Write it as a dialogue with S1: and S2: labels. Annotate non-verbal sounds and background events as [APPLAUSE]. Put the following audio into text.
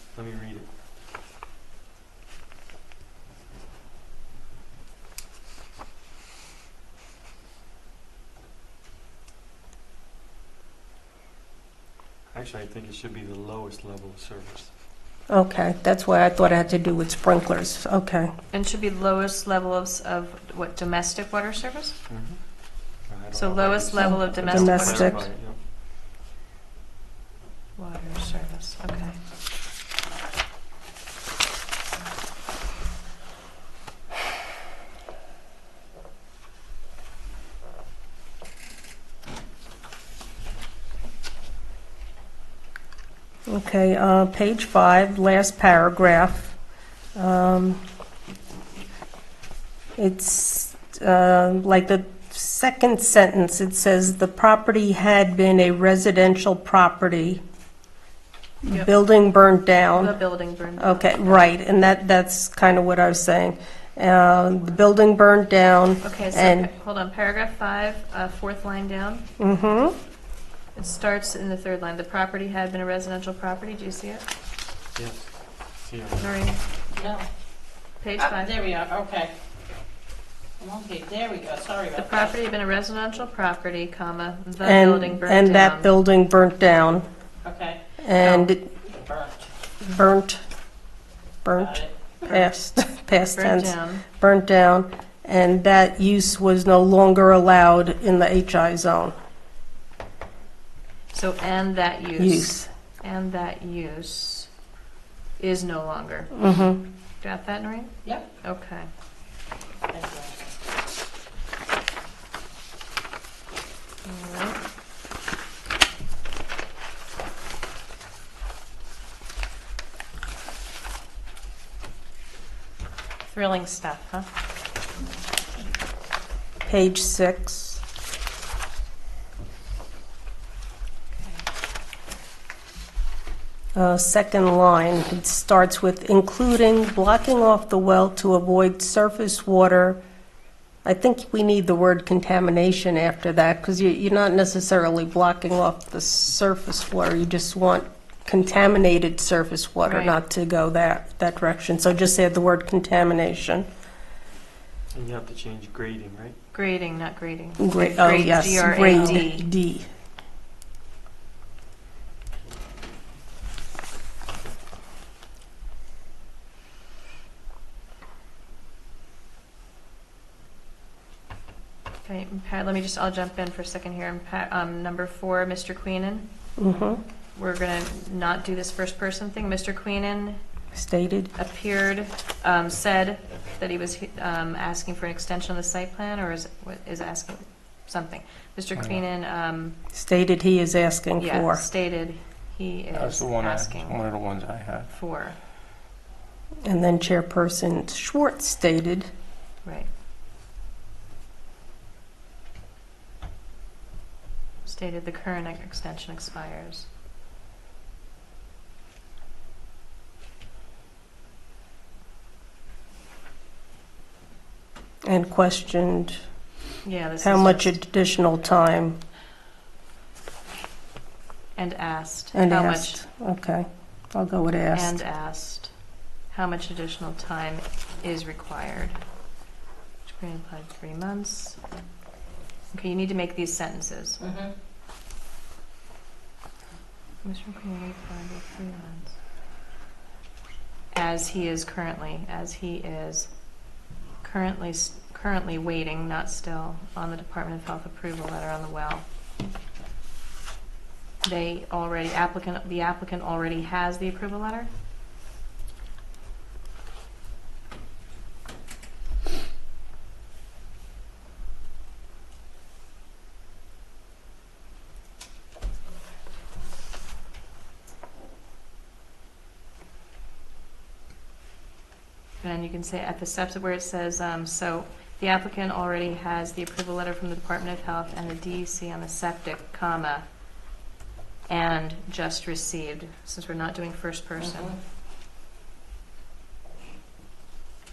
S1: Let me read it. Actually, I think it should be the lowest level of service.
S2: Okay, that's why I thought it had to do with sprinklers, okay.
S3: And should be lowest level of, s- of what, domestic water service?
S1: I don't
S3: So
S1: know if I
S3: lowest
S1: just
S3: level of domestic water
S2: Domestic.
S3: service.
S1: clarified, yeah.
S3: Water service, okay.
S2: Okay, uh, page five, last paragraph. Um, It's uh, like the second sentence, it says, "The property had been a residential property.
S3: Yep.
S2: Building burned down."
S3: The building burned down.
S2: Okay, right, and that, that's kind of what I was saying. Uh, The building burned down,
S3: Okay, so,
S2: And-
S3: hold on, paragraph five, uh, fourth line down.
S2: mm-hmm,
S3: It starts in the third line. The property had been a residential property. Do you see it?
S1: Yes. See, I
S3: Noreen,
S4: No.
S3: page
S4: Ah,
S3: five.
S4: There we are, okay. I'm okay, there we go, sorry
S3: The
S4: about that.
S3: property had been a residential property, comma, the
S2: and,
S3: building burned down.
S2: and that building burnt down,
S4: Okay,
S2: and it
S4: burnt,
S2: burnt,
S4: got
S2: burnt,
S4: it.
S2: past, [LAUGHS] past
S3: Burned
S2: tense,
S3: down.
S2: burnt down, and that use was no longer allowed in the HI zone,
S3: So, and that
S2: use.
S3: And that use is no longer.
S2: Mm-hmm,
S3: Got that, Noreen?
S4: Yep.
S3: Okay.
S4: Thank you.
S3: All right. Thrilling stuff, huh?
S2: page six. Uh, Second line, it starts with including blocking off the well to avoid surface water. I think we need the word contamination after that, because you're not necessarily blocking off the surface water. You just want contaminated surface water
S3: Right.
S2: not to go that, that direction. So just add the word contamination.
S1: And you have to change grading, right?
S3: Grading, not grading.
S2: Great, oh,
S3: Grade
S2: yes,
S3: G-R-A-D.
S2: grade D.
S3: Okay, and Pat, let me just, I'll jump in for a second here. And Pat, um, number four, Mr. Queenan.
S2: Mhm.
S3: We're gonna not do this first person thing. Mr. Queenan
S2: Stated,
S3: appeared, um, said that he was, um, asking for an extension of the site plan, or is, what- is asking something. Mr.
S5: Yeah.
S3: Queenan, um,
S2: stated he is asking
S3: yeah,
S2: for.
S3: stated he
S5: That's
S3: is
S5: the one I, one
S3: asking
S5: of the ones I had.
S3: for,
S2: And then Chairperson Schwartz stated,
S3: right. Stated the current ex- extension expires.
S2: and questioned
S3: Yeah, this is.
S2: how much
S3: just-
S2: additional time,
S3: And asked.
S2: and
S3: how much
S2: asked. Okay, I'll go with asked.
S3: And asked how much additional time is required. Which Green applied three months. Okay, you need to make these sentences.
S4: Mhm.
S3: Mr. Green applied for three months. As he is currently, as he is currently, s- currently waiting, not still, on the Department of Health approval letter on the well. They already, applicant, the applicant already has the approval letter? And you can say at the steps where it says, um, so the applicant already has the approval letter from the Department of Health and the DEC on the septic, comma, and just received, since we're not doing first person.
S4: Mhm.